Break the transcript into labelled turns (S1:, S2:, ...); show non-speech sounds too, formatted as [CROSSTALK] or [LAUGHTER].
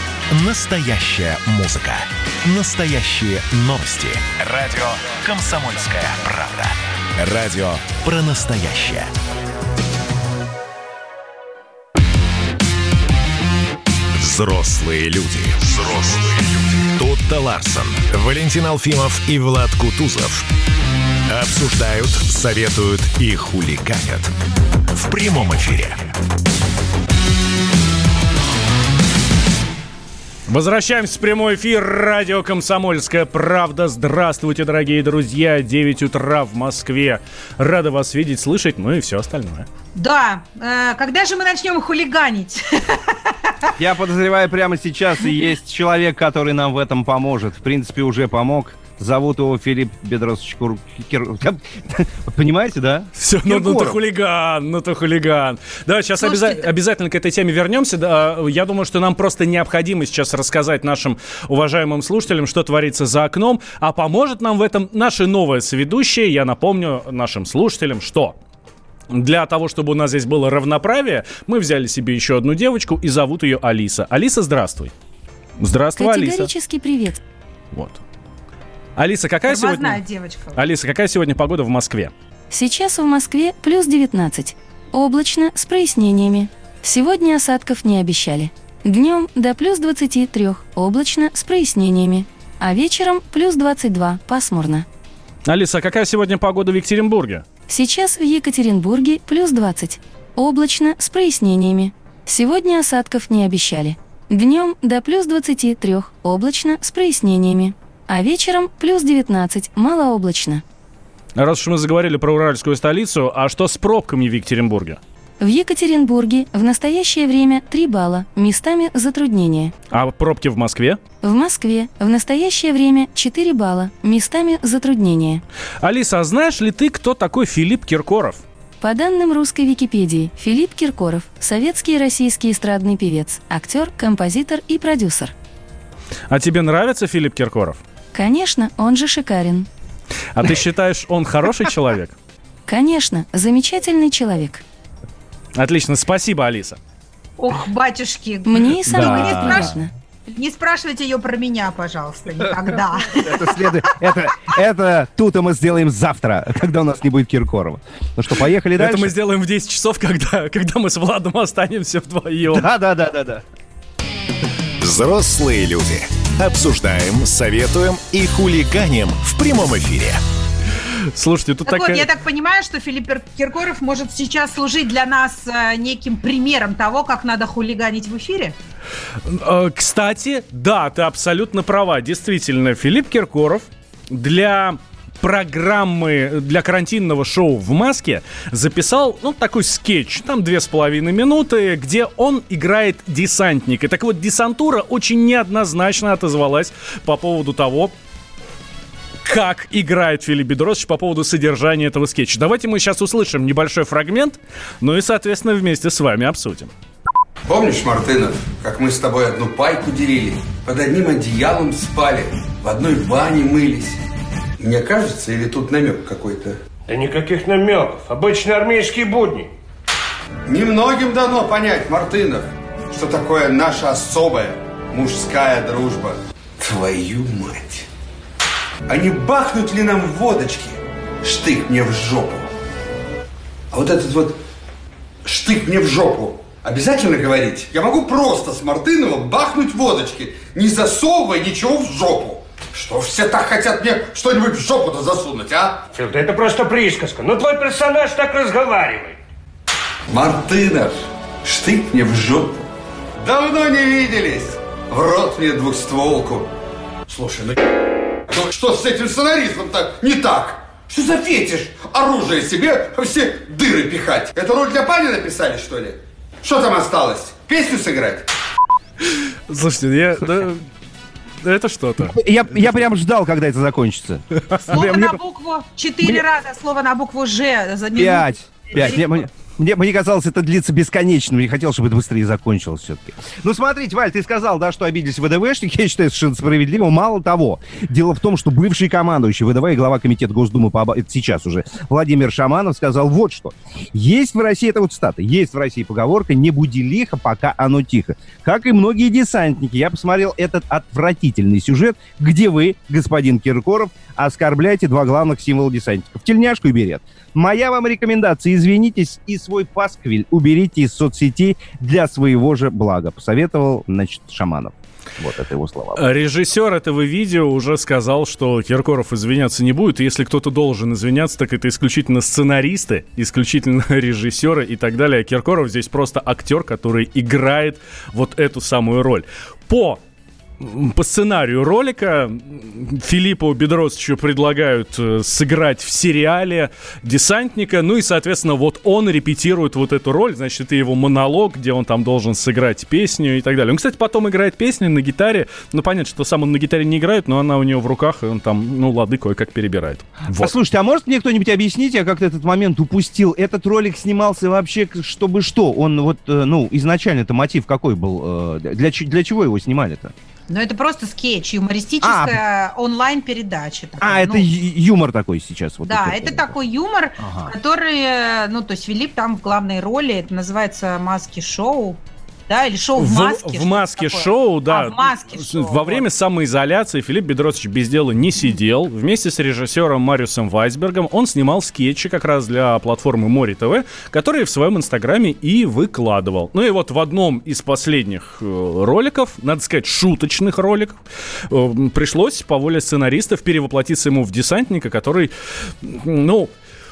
S1: Настоящая музыка. Настоящие новости. Радио «Комсомольская правда». Радио про настоящее. Взрослые люди. Взрослые люди. Тут-то Ларсон, Валентин Алфимов и Влад Кутузов. Обсуждают, советуют и хулиганят. В прямом эфире.
S2: Возвращаемся в прямой эфир. Радио «Комсомольская правда». Здравствуйте, дорогие друзья. 9 утра в Москве. Рада вас видеть, слышать, ну и все остальное.
S3: Да. Э, когда же мы начнем хулиганить?
S4: Я подозреваю, прямо сейчас и есть человек, который нам в этом поможет. В принципе, уже помог. Зовут его Филипп Бедросович Кур... Кир... [LAUGHS] Понимаете, да?
S2: Все, ну, ну ты хулиган, ну ты хулиган. Да, сейчас обяза- обязательно к этой теме вернемся. Да, я думаю, что нам просто необходимо сейчас рассказать нашим уважаемым слушателям, что творится за окном. А поможет нам в этом наша новая соведущая. Я напомню нашим слушателям, что для того, чтобы у нас здесь было равноправие, мы взяли себе еще одну девочку и зовут ее Алиса. Алиса, здравствуй. Здравствуй, Алиса.
S5: Категорический привет.
S2: Вот. Алиса, какая сегодня...
S3: девочка.
S2: Алиса, какая сегодня погода в Москве?
S5: Сейчас в Москве плюс 19. Облачно, с прояснениями. Сегодня осадков не обещали. Днем до плюс 23, облачно, с прояснениями. А вечером плюс 22, пасмурно.
S2: Алиса, а какая сегодня погода в Екатеринбурге?
S5: Сейчас в Екатеринбурге плюс 20. Облачно, с прояснениями. Сегодня осадков не обещали. Днем до плюс 23, облачно, с прояснениями а вечером плюс 19, малооблачно.
S2: Раз уж мы заговорили про уральскую столицу, а что с пробками в Екатеринбурге?
S5: В Екатеринбурге в настоящее время 3 балла, местами затруднения.
S2: А пробки в Москве?
S5: В Москве в настоящее время 4 балла, местами затруднения.
S2: Алиса, а знаешь ли ты, кто такой Филипп Киркоров?
S5: По данным русской Википедии, Филипп Киркоров – советский и российский эстрадный певец, актер, композитор и продюсер.
S2: А тебе нравится Филипп Киркоров?
S5: Конечно, он же шикарен.
S2: А ты считаешь, он хороший человек?
S5: Конечно, замечательный человек.
S2: Отлично, спасибо, Алиса.
S3: Ох, батюшки.
S5: Мне и самой
S3: да.
S5: приятно.
S3: Не спрашивайте ее про меня, пожалуйста, никогда.
S4: Это, следует, это, это тут мы сделаем завтра, когда у нас не будет Киркорова. Ну что, поехали дальше?
S2: Это мы сделаем в 10 часов, когда, когда мы с Владом останемся вдвоем.
S4: Да, да, да, да, да.
S1: Взрослые люди. Обсуждаем, советуем и хулиганим в прямом эфире.
S2: Слушайте, тут
S3: так
S2: такая...
S3: вот, я так понимаю, что Филипп Киркоров может сейчас служить для нас э, неким примером того, как надо хулиганить в эфире?
S2: Э, кстати, да, ты абсолютно права. Действительно, Филипп Киркоров для программы для карантинного шоу в маске записал, ну, такой скетч, там две с половиной минуты, где он играет десантника. Так вот, десантура очень неоднозначно отозвалась по поводу того, как играет Филипп Бедросович по поводу содержания этого скетча. Давайте мы сейчас услышим небольшой фрагмент, ну и, соответственно, вместе с вами обсудим.
S6: Помнишь, Мартынов, как мы с тобой одну пайку делили, под одним одеялом спали, в одной бане мылись? Мне кажется, или тут намек какой-то?
S7: Да никаких намеков. Обычные армейские будни.
S6: Немногим дано понять, Мартынов, что такое наша особая мужская дружба. Твою мать! А не бахнуть ли нам водочки? Штык мне в жопу. А вот этот вот штык мне в жопу обязательно говорить? Я могу просто с Мартыновым бахнуть водочки, не засовывая ничего в жопу. Что все так хотят мне что-нибудь в жопу-то засунуть, а?
S7: Фил, да это просто присказка. Ну твой персонаж так разговаривает.
S6: Мартынов, штык мне в жопу. Давно не виделись. В рот мне двухстволку. Слушай, ну, ну что с этим сценаристом-то не так? Что за фетиш? Оружие себе все дыры пихать. Это роль для Пани написали, что ли? Что там осталось? Песню сыграть?
S2: Слушайте, я... Да, это что-то.
S4: Я, я прям ждал, когда это закончится.
S3: Слово прям, на мне... букву четыре мне... раза, слово на букву Ж за минуту.
S4: Пять. Пять. Мне, мне, Мне, мне казалось, это длится бесконечно. Мне хотелось, чтобы это быстрее закончилось все-таки. Ну, смотрите, Валь, ты сказал, да, что обиделись ВДВшники. [LAUGHS] Я считаю, совершенно справедливо. Мало того, дело в том, что бывший командующий ВДВ и глава комитета Госдумы по это сейчас уже Владимир Шаманов сказал вот что. Есть в России, это вот стата, есть в России поговорка «не буди лихо, пока оно тихо». Как и многие десантники, я посмотрел этот отвратительный сюжет, где вы, господин Киркоров, оскорбляете два главных символа десантников – тельняшку и берет. Моя вам рекомендация – извинитесь и свой пасквиль уберите из соцсетей для своего же блага, посоветовал, значит, Шаманов. Вот это его слова.
S2: Режиссер этого видео уже сказал, что Киркоров извиняться не будет. Если кто-то должен извиняться, так это исключительно сценаристы, исключительно [LAUGHS] режиссеры и так далее. А Киркоров здесь просто актер, который играет вот эту самую роль. По по сценарию ролика Филиппу Бедросовичу предлагают э, сыграть в сериале десантника, ну и, соответственно, вот он репетирует вот эту роль, значит, это его монолог, где он там должен сыграть песню и так далее. Он, кстати, потом играет песню на гитаре, ну, понятно, что сам он на гитаре не играет, но она у него в руках, и он там, ну, лады кое-как перебирает.
S4: Вот. Послушайте, а может мне кто-нибудь объяснить, я как-то этот момент упустил, этот ролик снимался вообще чтобы что? Он вот, э, ну, изначально-то мотив какой был? Э, для, для чего его снимали-то?
S3: Ну, это просто скетч, юмористическая а, онлайн-передача.
S4: Такая. А, ну, это юмор такой сейчас.
S3: Вот да, это, это такой юмор, ага. который, ну, то есть Филипп там в главной роли, это называется «Маски-шоу», да, или шоу в маске.
S2: В, в маске шоу, да. А, в маске шоу. Во время самоизоляции Филипп Бедросович без дела не сидел. Вместе с режиссером Мариусом Вайсбергом он снимал скетчи как раз для платформы Море ТВ, которые в своем инстаграме и выкладывал. Ну и вот в одном из последних э, роликов, надо сказать, шуточных роликов, э, пришлось по воле сценаристов перевоплотиться ему в десантника, который, ну,